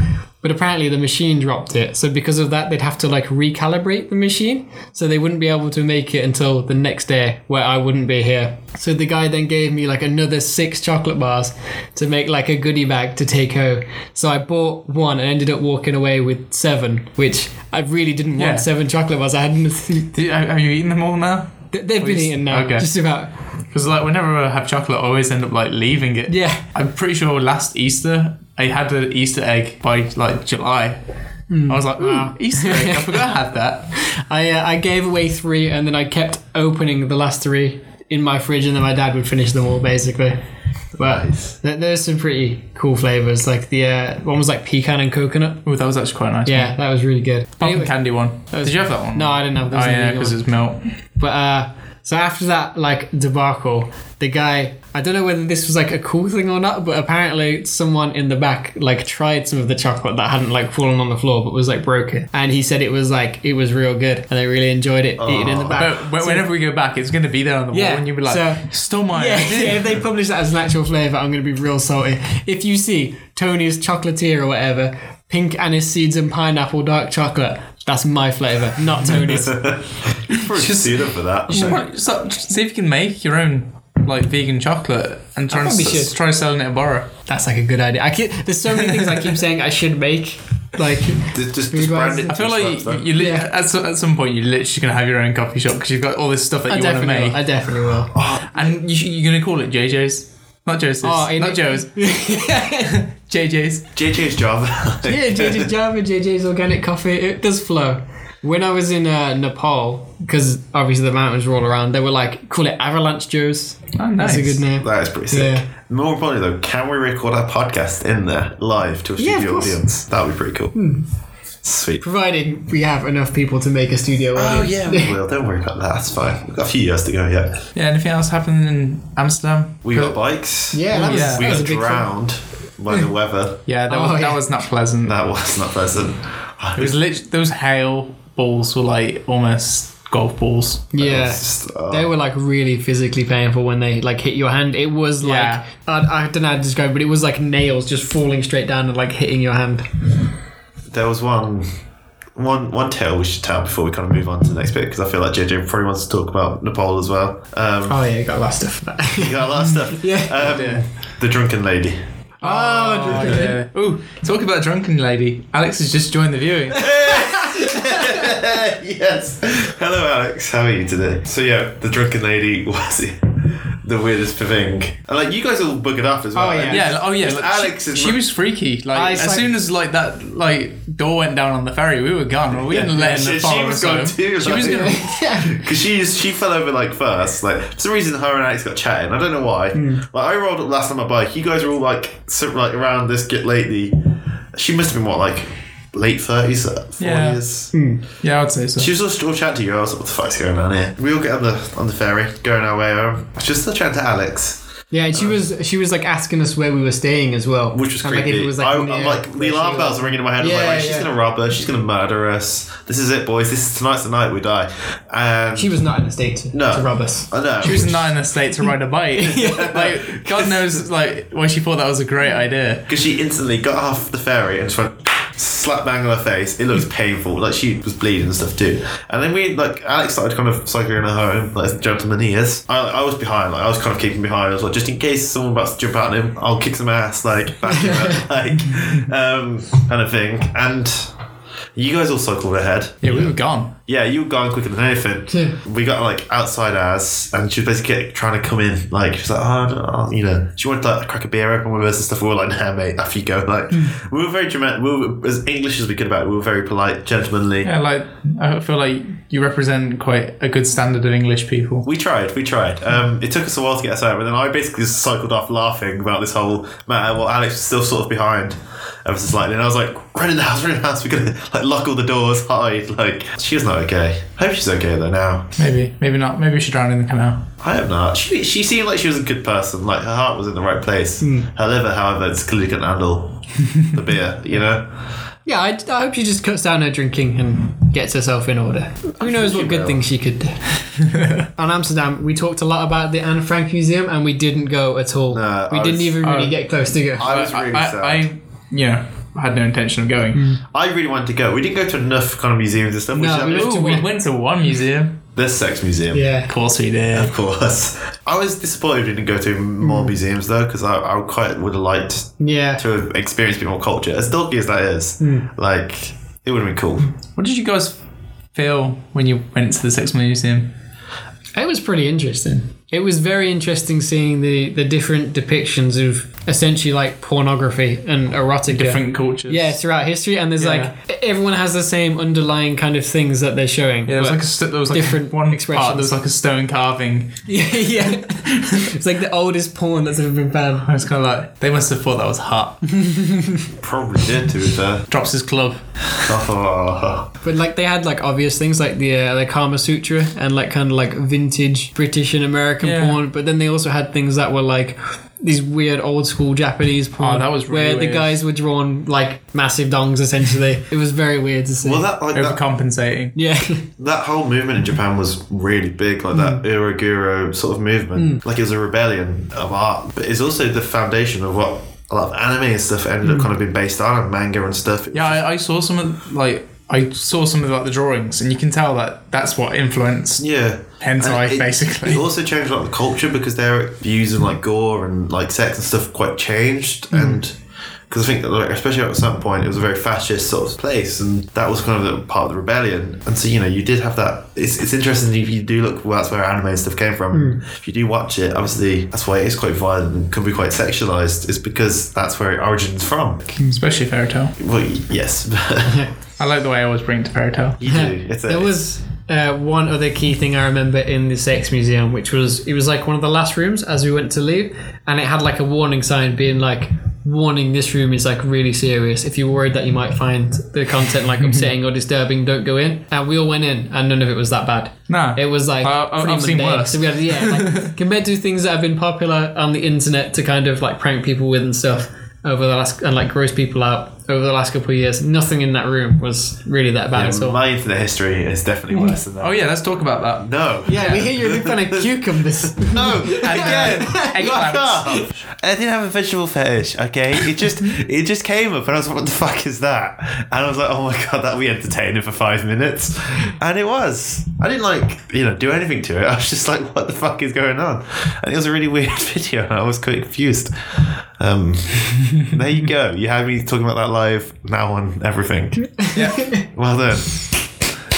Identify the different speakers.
Speaker 1: But apparently the machine dropped it. So, because of that, they'd have to like recalibrate the machine. So, they wouldn't be able to make it until the next day where I wouldn't be here. So, the guy then gave me like another six chocolate bars to make like a goodie bag to take home. So, I bought one and ended up walking away with seven, which I really didn't want
Speaker 2: Yeah.
Speaker 1: seven chocolate bars. I had nothing.
Speaker 2: Did, have have you eaten them all now?
Speaker 1: Th- They've been
Speaker 2: Please.
Speaker 1: eaten now.
Speaker 2: Okay.
Speaker 1: Just about.
Speaker 2: Because like whenever I have chocolate, I always end up like leaving it.
Speaker 1: Yeah.
Speaker 2: I'm pretty sure last Easter I had an Easter egg by like July.
Speaker 1: Hmm.
Speaker 2: I was like, ah, Easter egg. I forgot I had that.
Speaker 1: I uh, I gave away three, and then I kept opening the last three in my fridge, and then my dad would finish them all basically. But th- there's some pretty cool flavors. Like the uh, one was like pecan and coconut.
Speaker 2: Oh, that was actually quite nice.
Speaker 1: Yeah, that was really good.
Speaker 2: Pumpkin
Speaker 1: Anyway,
Speaker 2: candy one.
Speaker 1: was-
Speaker 2: Did you have that one?
Speaker 1: no, I didn't have
Speaker 2: Oh
Speaker 1: those.
Speaker 2: yeah, because it's milk.
Speaker 1: But uh, so after that, like debacle, the guy. I don't know whether this was like a cool thing or not, but apparently someone in the back like tried some of the chocolate that hadn't like fallen on the floor, but was like broken, and he said it was like it was real good, and they really enjoyed it eating in the
Speaker 2: But
Speaker 1: back.
Speaker 2: wh- whenever we go back, it's going to be there on the
Speaker 1: Yeah,
Speaker 2: wall, and you'll be like,
Speaker 1: so-
Speaker 2: "Stole my
Speaker 1: Yeah,
Speaker 2: idea."
Speaker 1: yeah, if they publish that as an actual flavour, I'm going to be real salty. If you see Tony's Chocolatier or whatever, pink anise seeds and pineapple dark chocolate, that's my flavour, not Tony's.
Speaker 3: Probably just sue them for that.
Speaker 2: You should probably so- just see if you can make your own like vegan chocolate and try and
Speaker 1: probably
Speaker 2: s-
Speaker 1: should.
Speaker 2: try selling it at Borough.
Speaker 1: That's like a good idea. I keep, there's so many things I keep saying I should make. Like,
Speaker 3: Just, just, just
Speaker 1: Food-wise,
Speaker 3: brand it.
Speaker 1: I
Speaker 2: I feel like you, you li-
Speaker 1: Yeah.
Speaker 2: at, so- at some point you're literally going to have your own coffee shop because you've got all this stuff that
Speaker 1: I
Speaker 2: you want to
Speaker 1: definitely,
Speaker 2: make,
Speaker 1: will. I definitely will.
Speaker 2: and you, sh- you're going to call it JJ's, not Joseph's,
Speaker 1: Oh, in
Speaker 2: not
Speaker 1: it-
Speaker 2: Joe's, JJ's.
Speaker 3: JJ's job.
Speaker 1: yeah, JJ's Java, JJ's organic coffee, it does flow. When I was in uh, Nepal, because obviously the mountains were all around, they were like, call it Avalanche Joes.
Speaker 2: Oh, nice.
Speaker 1: That's a good name.
Speaker 3: That is pretty sick.
Speaker 1: Yeah.
Speaker 3: More importantly, though, can we record our podcast in there live to a
Speaker 1: Yeah, of
Speaker 3: studio
Speaker 1: course. Hmm.
Speaker 3: audience? That would be pretty cool. Sweet.
Speaker 1: Providing we have enough people to make a studio
Speaker 3: Oh,
Speaker 1: audience.
Speaker 3: yeah, we will. Don't worry about that. That's fine. We've got a few years to go yet.
Speaker 2: Yeah, anything else happened in Amsterdam?
Speaker 3: We got bikes.
Speaker 1: Yeah, that was,
Speaker 2: Yeah.
Speaker 3: We
Speaker 1: That was
Speaker 3: got
Speaker 1: a big thing.
Speaker 3: drowned by the weather.
Speaker 2: Yeah, that,
Speaker 1: Oh,
Speaker 2: was,
Speaker 1: yeah.
Speaker 2: that was not pleasant.
Speaker 3: That was not pleasant.
Speaker 2: It was lit- those hail balls were like almost golf balls.
Speaker 1: Yeah.
Speaker 3: Just, oh.
Speaker 1: They were like really physically painful when they like hit your hand. It was like
Speaker 2: Yeah.
Speaker 1: I, I don't know how to describe, it, but it was like nails just falling straight down and like hitting your hand.
Speaker 3: There was one, one, one tale we should tell before we kind of move on to the next bit because I feel like JJ probably wants to talk about Nepal as well. Um,
Speaker 1: Oh yeah, you got a lot of stuff. oh,
Speaker 3: you got a lot of stuff.
Speaker 1: Yeah.
Speaker 3: Um,
Speaker 2: Yeah.
Speaker 3: The drunken lady.
Speaker 2: Oh, yeah. Ooh, talk about drunken lady. Alex has just joined the viewing.
Speaker 3: yes. Hello, Alex. How are you today? So yeah, the drunken lady was the weirdest thing. And like you guys all buggered up as well.
Speaker 1: Oh,
Speaker 3: right?
Speaker 1: yeah.
Speaker 2: Yeah. Oh, yeah.
Speaker 3: Just
Speaker 2: like,
Speaker 3: Alex
Speaker 2: she,
Speaker 3: is.
Speaker 2: she was freaky. Like
Speaker 1: I
Speaker 2: as
Speaker 1: saw-
Speaker 2: soon as like that like door went down on the ferry, we were gone. We didn't let
Speaker 3: she,
Speaker 2: in the
Speaker 3: she
Speaker 2: farm.
Speaker 3: was gone too.
Speaker 2: She was gonna.
Speaker 3: Because she she fell over like first. Like for some reason, her and Alex got chatting. I don't know why.
Speaker 1: Hmm.
Speaker 3: Like I rolled up last on my bike. You guys were all like sort of, like around this get lately. She must have been what like late thirties,
Speaker 2: Yeah.
Speaker 3: forties.
Speaker 1: Hmm.
Speaker 2: Yeah, I'd say so.
Speaker 3: She was all still chatting to you. I was like, what the fuck's going on here? We all get on the on the ferry, going our way home. She was still chatting to Alex,
Speaker 1: Yeah, and she was she was like asking us where we were staying as well,
Speaker 3: which was
Speaker 1: And,
Speaker 3: creepy.
Speaker 1: Like, if it was
Speaker 3: I,
Speaker 1: like, near
Speaker 3: am like
Speaker 1: where
Speaker 3: the
Speaker 1: she
Speaker 3: alarm
Speaker 1: was.
Speaker 3: bells are ringing in my head. I'm like,
Speaker 1: Yeah,
Speaker 3: wait, she's
Speaker 1: yeah.
Speaker 3: gonna rob us. She's gonna murder us. This is it, boys. This is tonight's the night we die. And
Speaker 1: She was not in a state to,
Speaker 3: No.
Speaker 1: to rob us.
Speaker 3: I know.
Speaker 2: She was not in a state to ride a bike. Like God knows, like why she thought that was a great idea.
Speaker 3: Because she instantly got off the ferry and just went slap bang on her face. It looked painful. Like she was bleeding and stuff too. And then we like Alex started kind of cycling her home, like as a gentleman he is. I, I was behind, like I was kind of keeping behind. I was like, just in case someone about to jump at him, I'll kick some ass, like back him up, like um, kind of thing. And you guys all cycled ahead.
Speaker 2: Yeah, we were gone.
Speaker 3: Yeah, you were gone quicker than anything. we got like outside ours, and she was basically get- trying to come in. Like she was like, oh, no, oh," you know, she wanted to like, crack a beer open with us and stuff. We were like, nah, mate, off you go. Like we were very dramatic. We were as English as we could about. it. We were very polite, gentlemanly.
Speaker 2: Yeah, like I feel like you represent quite a good standard of English people.
Speaker 3: We tried, we tried. Um, it took us a while to get us out, but then I basically just cycled off laughing about this whole matter. Well, Alex was still sort of behind ever so slightly, and I was like, "Run in the house, run in the house. We're gonna like lock all the doors, hide." Like she was not okay. Hope she's okay though now.
Speaker 2: Maybe, maybe not. Maybe she drowned in the canal.
Speaker 3: I am not. She, she seemed like she was a good person. Like her heart was in the right place.
Speaker 1: Hmm.
Speaker 3: Her liver, however, it's clearly couldn't handle the beer. You know.
Speaker 1: Yeah, I, I hope she just cuts down her drinking and gets herself in order. Who knows what good
Speaker 3: will.
Speaker 1: things she could do. On Amsterdam, we talked a lot about the Anne Frank Museum and we didn't go at all.
Speaker 3: No,
Speaker 1: we
Speaker 3: I
Speaker 1: didn't
Speaker 3: was- uh,
Speaker 1: even really
Speaker 2: I-
Speaker 1: get close to go.
Speaker 3: I was
Speaker 2: I,
Speaker 3: really
Speaker 2: I,
Speaker 3: sad.
Speaker 2: I, you know, had no intention of going.
Speaker 3: I, really wanted to go. We didn't go to enough kind of museums and stuff.
Speaker 1: No,
Speaker 3: No,
Speaker 1: we
Speaker 3: we
Speaker 1: were-
Speaker 2: Ooh,
Speaker 1: to
Speaker 2: we
Speaker 1: one.
Speaker 2: went to one museum.
Speaker 3: this sex museum.
Speaker 1: yeah.
Speaker 2: Of course we did.
Speaker 3: Of course. I was disappointed we didn't go to
Speaker 1: Hmm.
Speaker 3: more museums though, because I, I quite would have liked
Speaker 1: Yeah.
Speaker 3: to have experienced a bit more culture. As doggy as that is,
Speaker 1: Hmm.
Speaker 3: like it would have been cool.
Speaker 2: What did you guys feel when you went to the Sex Museum?
Speaker 1: It was pretty interesting. It was very interesting seeing the, the different depictions of essentially like pornography and erotica.
Speaker 2: Different cultures.
Speaker 1: yeah, throughout history, and there's
Speaker 2: Yeah.
Speaker 1: like e-, everyone has the same underlying kind of things that they're showing.
Speaker 2: Yeah, there was
Speaker 1: but-
Speaker 2: like a, st- there was like
Speaker 1: different
Speaker 2: one part.
Speaker 1: expressions.
Speaker 2: There was like a stone carving.
Speaker 1: yeah, yeah. it's like the oldest porn that's ever been found.
Speaker 2: I was kind of like, they must have thought that was hot.
Speaker 3: Probably did to be fair.
Speaker 2: Drops his club.
Speaker 3: Oh,
Speaker 1: But like they had like obvious things like the uh, the Kama Sutra and like kind of like vintage British and American
Speaker 2: Yeah.
Speaker 1: porn. But then they also had things that were like these weird old school Japanese porn.
Speaker 2: Oh, that was
Speaker 1: where
Speaker 2: really
Speaker 1: the
Speaker 2: weird.
Speaker 1: guys were drawn like massive dongs. Essentially, it was very weird to see.
Speaker 3: well, that like that,
Speaker 2: Overcompensating.
Speaker 1: yeah,
Speaker 3: that whole movement in Japan was really big, like that Uraguro sort of movement. Like it was a rebellion of art, but it's also the foundation of what a lot of anime and stuff ended up kind of being based on, and manga and stuff.
Speaker 2: Yeah, I, I saw some of like I saw some of like the drawings, and you can tell that that's what influenced
Speaker 3: Yeah.
Speaker 2: Hentai,
Speaker 3: And it-
Speaker 2: basically.
Speaker 3: It also changed a lot of the
Speaker 2: Hmm.
Speaker 3: culture because their views on like gore and like sex and stuff quite changed and because I think that, like, especially at some point it was a very fascist sort of place, and that was kind of the part of the rebellion. And so you know you did have that. It's, it's interesting if you do look. Well, that's where anime and stuff came
Speaker 2: Hmm.
Speaker 3: from. If you do watch it, obviously that's why it is quite violent and can be quite sexualized. Is because that's where it origins from.
Speaker 2: especially fairy tale.
Speaker 3: Well, yes,
Speaker 2: I like the way I always bring it to fairy tale.
Speaker 3: you do. It's a, um,
Speaker 1: There was uh, one other key thing I remember in the sex museum, which was it was like one of the last rooms as we went to leave, and it had like a warning sign being like, "Warning: This room is like really serious. If you're worried that you might find the content like upsetting or disturbing, don't go in." And we all went in, and none of it was that bad.
Speaker 2: No,
Speaker 1: It was like
Speaker 2: I- I-
Speaker 1: pretty
Speaker 2: Uh, I've seen
Speaker 1: mundane.
Speaker 2: worse.
Speaker 1: So we had yeah, like, compared to things that have been popular on the internet to kind of like prank people with and stuff over the last and like gross people out over the last couple of years. Nothing in that room was really that bad at all.
Speaker 3: yeah, my internet history is definitely worse than that.
Speaker 2: Oh yeah, let's talk about that.
Speaker 3: No.
Speaker 1: Yeah, we hear you're a big fan of cucumbers.
Speaker 3: No. Again.
Speaker 2: eggplants.
Speaker 3: Fuck off. I didn't have a vegetable fetish. Okay. It just it just came up, and I was like, "What the fuck is that?" And I was like, "Oh my god, that'll be entertaining for five minutes," and it was. I didn't like you know do anything to it. I was just like, "What the fuck is going on?" And it was a really weird video, and I was quite confused. Um, there you go. You had me talking about that live now on everything.
Speaker 2: Yeah,
Speaker 3: Well done.